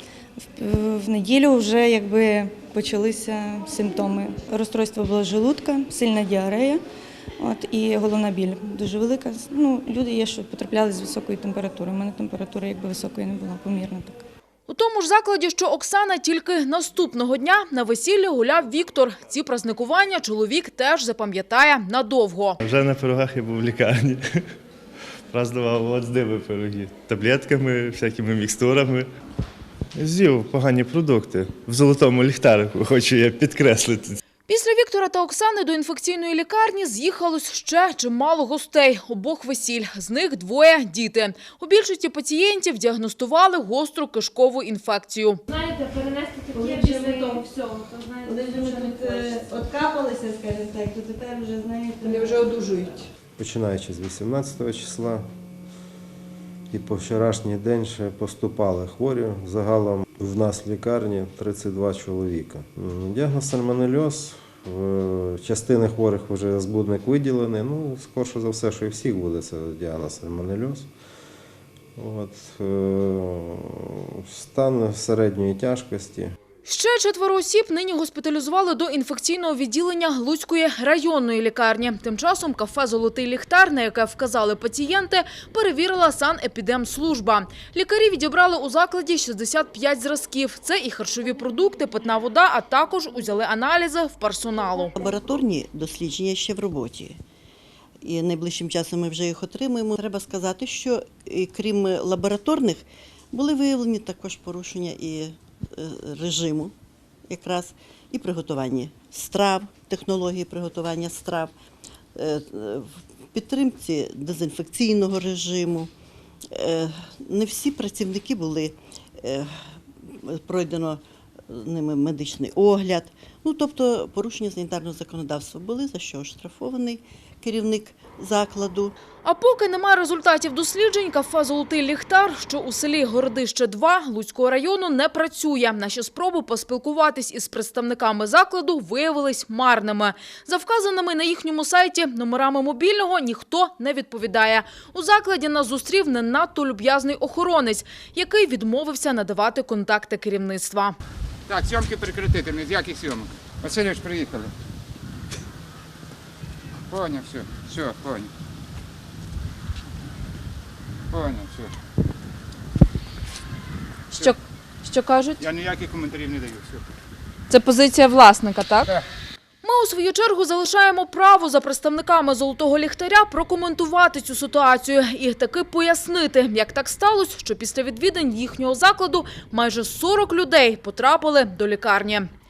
В неділю вже якби почалися симптоми. Розстройство було желудка, сильна діарея. От, і головна біль дуже велика. Ну, люди є, що потрапляли з високою температурою. У мене температура якби високої не була, помірна така. У тому ж закладі, що Оксана тільки наступного дня на весіллі гуляв Віктор. Ці праздникування чоловік теж запам'ятає надовго. Вже на пирогах я був в лікарні. Празднував от з диви пироги. Таблетками, всякими мікстурами. З'їв погані продукти. В золотому ліхтарику хочу я підкреслити. Після Віктора та Оксани до інфекційної лікарні з'їхалось ще чимало гостей обох весіль. З них двоє – діти. У більшості пацієнтів діагностували гостру кишкову інфекцію. Знаєте, перенести таке після того всього, то знаєте, Вони вже тут е, откапалися, скажімо так, то тепер вже знаєте. Вони вже одужують. починаючи з 18 числа і по вчорашній день ще поступали хворі. Загалом в нас в лікарні 32 чоловіка. Діагноз сальмонельоз. В частини хворих вже збудник виділений. Ну, скорше за все, що і всіх буде це діагноз сальмонельоз. От, е, стан середньої тяжкості. Ще четверо осіб нині госпіталізували до інфекційного відділення Луцької районної лікарні. Тим часом кафе «Золотий ліхтар», на яке вказали пацієнти, перевірила санепідемслужба. Лікарі відібрали у закладі 65 зразків. Це і харчові продукти, питна вода, а також узяли аналізи в персоналу. Лабораторні дослідження ще в роботі. І найближчим часом ми вже їх отримуємо. Треба сказати, що крім лабораторних були виявлені також порушення і е, режиму, якраз і приготування страв, технології приготування страв, е, е, в підтримці дезінфекційного режиму. Е, Не всі працівники були е, пройдено ними медичний огляд. Ну, тобто порушення санітарного законодавства були, за що оштрафований керівник закладу. А поки немає результатів досліджень, кафе «Золотий ліхтар», що у селі Городище-2 Луцького району, не працює. Наші спроби поспілкуватись із представниками закладу виявились марними. За вказаними на їхньому сайті номерами мобільного ніхто не відповідає. У закладі нас зустрів не надто люб'язний охоронець, який відмовився надавати контакти керівництва. Так, сьомки прекратити, не з яких сьомок. Васильович, приїхали. Поняв, все, все, поняв. Поняв, все. Що, що кажуть? Я ніяких коментарів не даю. Все. Це позиція власника, так? Так. У свою чергу залишаємо право за представниками золотого ліхтаря прокоментувати цю ситуацію і таки пояснити, як так сталося, що після відвідань їхнього закладу майже 40 людей потрапили до лікарні.